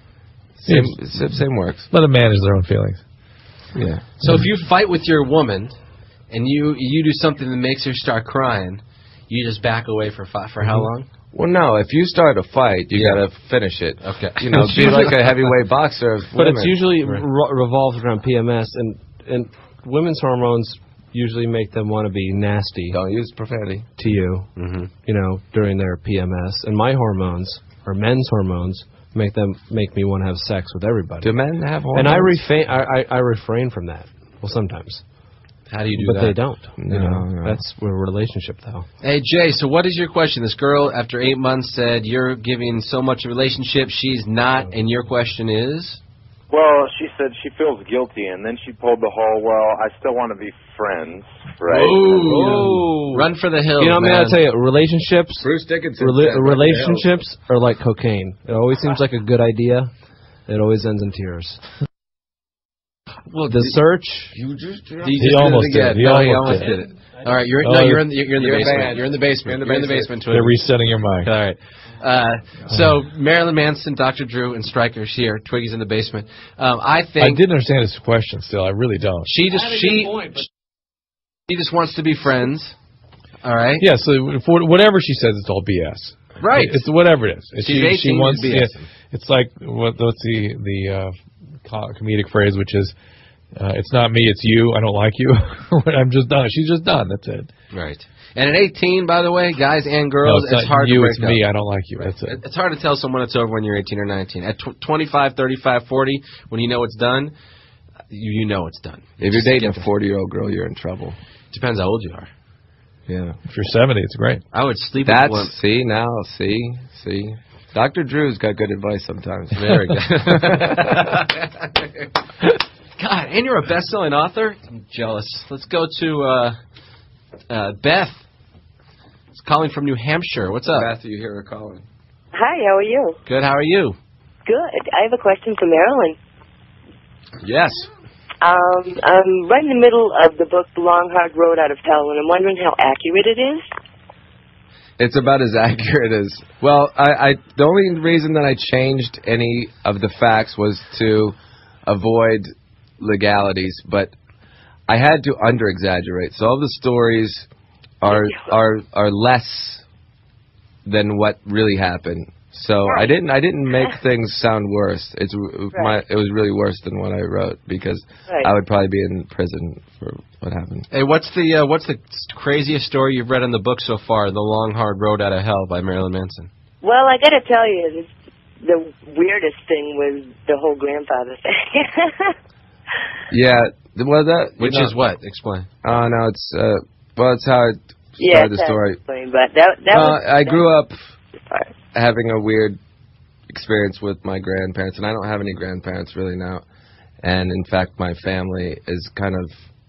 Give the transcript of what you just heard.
Same, same, same works. Let them manage their own feelings. Yeah. So if you fight with your woman, and you you do something that makes her start crying, you just back away for fi- for how mm-hmm. long? Well, no. If you start a fight, you Yeah. gotta finish it. Okay. You know, be like a heavyweight boxer. Of But it's women. usually re- revolves around PMS, and and women's hormones usually make them want to be nasty don't use profanity. to you, Mm-hmm. you know, during their PMS. And my hormones, or men's hormones, make them make me want to have sex with everybody. Do men have hormones? and I refrain, I, I, I refrain from that. Well, sometimes, How do you do that? but that? they don't. No, you know, no. that's a relationship, though. Hey Jay, so what is your question? This girl, after eight months, said you're giving so much a relationship, she's not, and your question is? Well, she said she feels guilty, and then she pulled the whole, well, I still want to be friends, right? Ooh. Run for the hills, you know, what I mean, man. I'll tell you, relationships, Bruce Dickinson. rela- said, relationships are like cocaine. It always seems like a good idea. It always ends in tears. Well, The search, You just, You He just almost did it again. did. He no, he almost almost did. did it. All right, you're Oh, no, you're in the, you're in the you're basement. bad. You're in the basement. You're in the You're in the basement. basement. They're resetting your mind. All right. Uh, so Marilyn Manson, Dr. Drew, and Stryker's here. Twiggy's in the basement. Um, I think I didn't understand his question. Still, I really don't. she just she she just wants to be friends. All right. Yeah. So for whatever she says, it's all BS. Right. It's whatever it is. It's She's she, she wants. it's BS. yeah, it's like what, what's the the uh, co- comedic phrase, which is, uh, "It's not me, it's you. I don't like you. I'm just done. She's just done. That's it. Right. And at 18, by the way, guys and No, girls, it's, it's, not hard you. to break It's me. I don't like you. That's it. It- It's hard to tell someone it's over when you're 18 or 19. At tw- 25, 35, 40, when you know it's done, you, you know it's done. If you're dating a 40 year old girl, you're in trouble. Depends how old you are. Yeah. If you're 70, it's great. I would sleep That's with one. see now, see, see. Dr. Drew's got good advice sometimes. Very good. God, and you're a best-selling author. I'm jealous. Let's go to uh, uh, Beth. It's calling from New Hampshire. What's up? Beth, you hear her calling. Hi, how are you? Good. How are you? Good. I have a question for Marilyn. Yes. Um, I'm right in the middle of the book The Long Hard Road Out of Hell, and I'm wondering how accurate it is. It's about as accurate as well. I, I the only reason that I changed any of the facts was to avoid legalities, but I had to under exaggerate. So all the stories are are are less than what really happened. So I didn't I didn't make things sound worse. It's my it was really worse than what I wrote because Right. I would probably be in prison for what happened. Hey, what's the uh, what's the craziest story you've read in the book so far? The Long Hard Road Out of Hell by Marilyn Manson. Well, I got to tell you, this, the weirdest thing was the whole grandfather thing. Yeah, th- well that Which know- is what? Explain. Oh no, it's uh, well, it's how I yeah, started the that's story. funny, but that that Uh, was. I grew up that part. Having a weird experience with my grandparents, and I don't have any grandparents really now. And in fact, my family has kind of